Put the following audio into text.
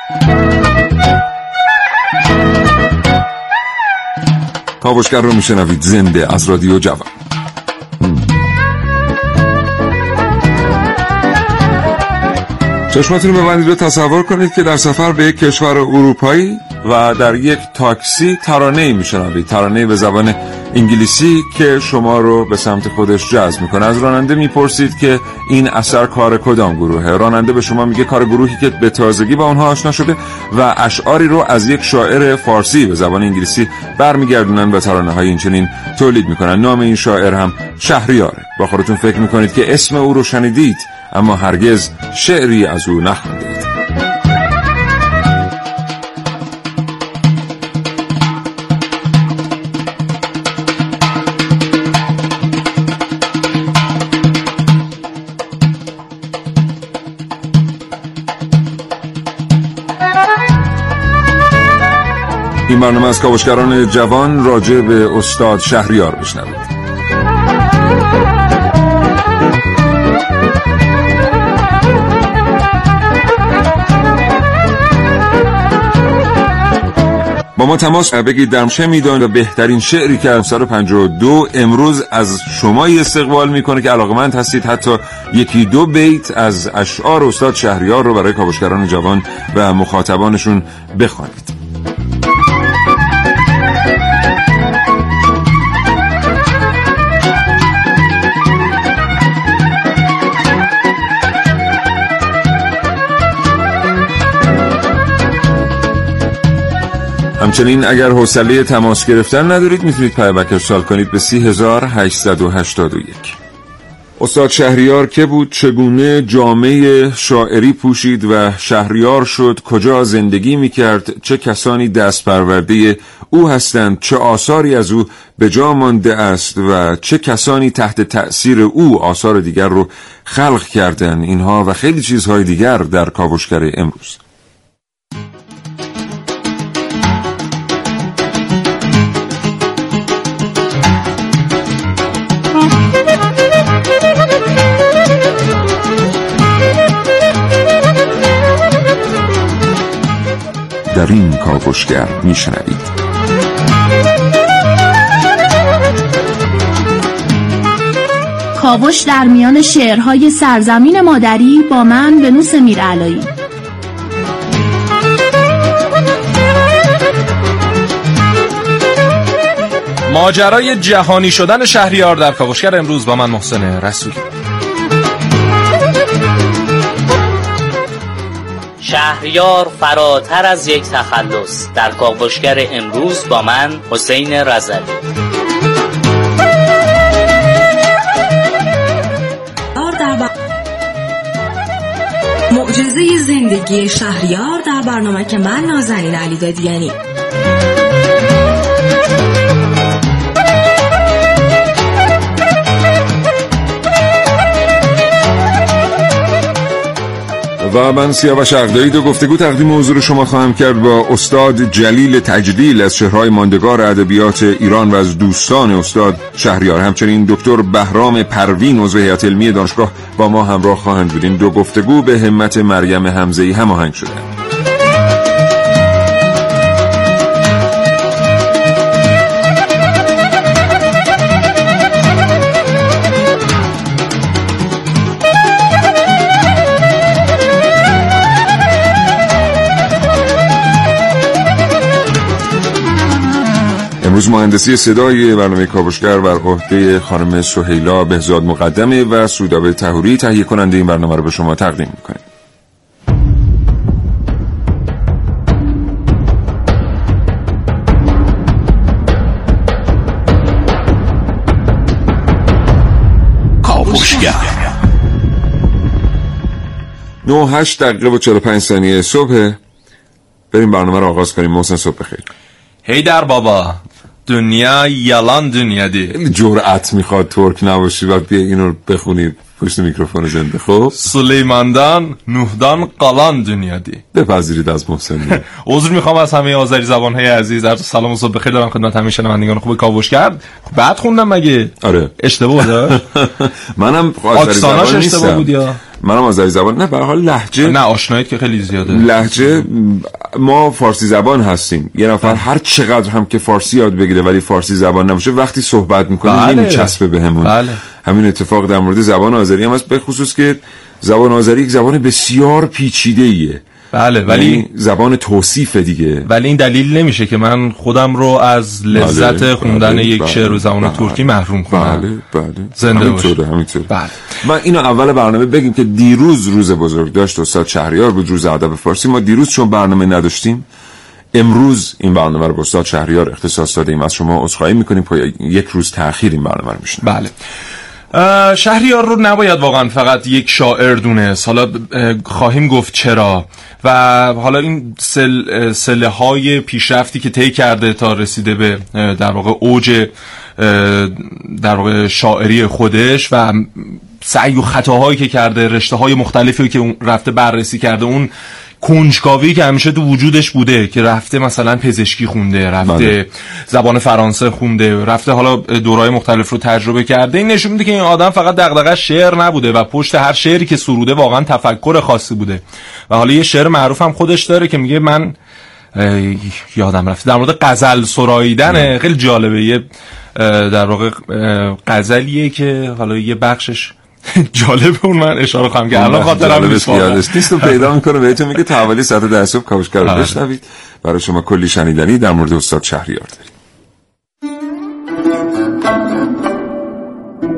کاوشگر رو میشنوید زنده از رادیو جوان. چشماتون رو ببندید و تصور کنید که در سفر به یک کشور اروپایی و در یک تاکسی ترانه ای میشنوید. ترانه به زبان انگلیسی که شما رو به سمت خودش جذب می‌کنه. از راننده می‌پرسید که این اثر کار کدام گروهه؟ راننده به شما میگه کار گروهی که به تازگی با آنها آشنا شده و اشعاری رو از یک شاعر فارسی به زبان انگلیسی برمیگردونن و ترانه های این چنین تولید می‌کنن. نام این شاعر هم شهریاره. با خودتون فکر می‌کنید که اسم او رو شنیدید اما هرگز شعری از او نخوندید. برنامه از کاوشگران جوان راجع به استاد شهریار بشنوید. با ما تماس بگید در چه میدان و بهترین شعری که سال 52 امروز از شما استقبال می‌کنه که علاقمند هستید حتی یکی دو بیت از اشعار استاد شهریار رو برای کاوشگران جوان و مخاطبانشون بخوانید. همچنین اگر حوصله تماس گرفتن ندارید می‌تونید پیامک ارسال کنید به 3881 استاد شهریار که بود چگونه جامعه شاعری پوشید و شهریار شد کجا زندگی می‌کرد چه کسانی دست پرورده او هستند چه آثاری از او به جا مانده است و چه کسانی تحت تأثیر او آثار دیگر رو خلق کردن اینها و خیلی چیزهای دیگر در کاوشگر امروز. در این کاوشگر میشنوید. کاوش در میان شعرهای سرزمین مادری با من به نوس میرعلایی. ماجرای جهانی شدن شهریار در کاوشگر امروز با من محسن رسولی. شهریار فراتر از یک تخلص. در کاوشگر امروز با من حسین رزلی معجزه زندگی شهریار در برنامه که من نازنین علی دادیانی و من سیاوش اقدایی دو گفتگو تقدیم حضور شما خواهم کرد با استاد جلیل تجلیل از شهرهای ماندگار ادبیات ایران و از دوستان استاد شهریار. همچنین دکتر بهرام پروین عضو هیئت علمی دانشگاه با ما همراه خواهند بود. این دو گفتگو به همت مریم حمزه‌ای هماهنگ شده. امروز مهندسی صدای برنامه کاوشگر بر عهده خانم سهیلا بهزاد مقدمه و سودابه تهوری تهیه کننده این برنامه رو به شما تقدیم می‌کنیم. کاوشگر. نه هشت دقیقه و 45 ثانیه صبح. بریم برنامه رو آغاز کنیم. محسن صبح بخیر. هی در بابا. دنیا یلان دنیا دی. جرأت می‌خواد ترک نباشی و بیا اینو بخونی پشت میکروفون زنده. خب. سلیماندان نوهدان قالان دنیا دی بپذیرید از محسن. عذر می‌خوام از همه آذری زبان های عزیز. عرض سلام و صبح بخیر. دارم خدمت همه شنوندگان خوب کاوش کرد. بعد خوندم مگه؟ آره. اشتباه داشت منم آذری زبان اشتباه بود یا؟ منم آذری زبان نه به حال لهجه نه آشناییت که خیلی زیاده. لهجه ما فارسی زبان هستیم. یه نفر هر چقدر هم که فارسی یاد بگیره ولی فارسی زبان نباشه وقتی صحبت می‌کنه بله. نمیچسبه بهمون. بله. همین اتفاق در مورد زبان آذری هم هست به خصوص که زبان آذری یک زبان بسیار پیچیده ایه بله ولی ولی زبان توصیف دیگه. ولی این دلیل نمیشه که من خودم رو از لذت بله، خوندن بله، یک بله، شعر و زبان بله. ترکی محروم کنم. بله بله. زنده همینطوره. همینطوره. بله. من اینو اول برنامه بگیم که دیروز روز بزرگ داشت استاد شهریار بود روز ادب فارسی. ما دیروز چون برنامه نداشتیم امروز این برنامه رو با استاد شهریار اختصاص دادیم. از شما عذرخواهی می‌کنیم که یک روز تاخیر این برنامه رو میشنیم بله. شهریار رو نباید واقعا فقط یک شاعر دونست. حالا اه، خواهیم گفت چرا. و حالا این سل سله های پیشرفتی که طی کرده تا رسیده به در واقع اوج در واقع شاعری خودش و سعی و خطاهایی که کرده رشته های مختلفی که رفته بررسی کرده اون کنجکاوی که همیشه تو وجودش بوده که رفته مثلا پزشکی خونده رفته بله. زبان فرانسه خونده رفته حالا دورای مختلف رو تجربه کرده. این نشون میده که این آدم فقط دغدغه شعر نبوده و پشت هر شعری که سروده واقعا تفکر خاصی بوده. و حالا یه شعر معروف هم خودش داره که میگه من یادم رفته در مورد غزل سراییدنه خیلی جالبه. یه در واقع اه، غزلیه که حالا یه بخشش جالبه اون من اشاره خواهم که الان خاطرم نیست نیست و پیدا می‌کنه بهتون میگه تا حوالی ساعت ده صبح کاوشگر رو آره. بشنوید. برای شما کلی شنیدنی در مورد استاد شهریار داریم.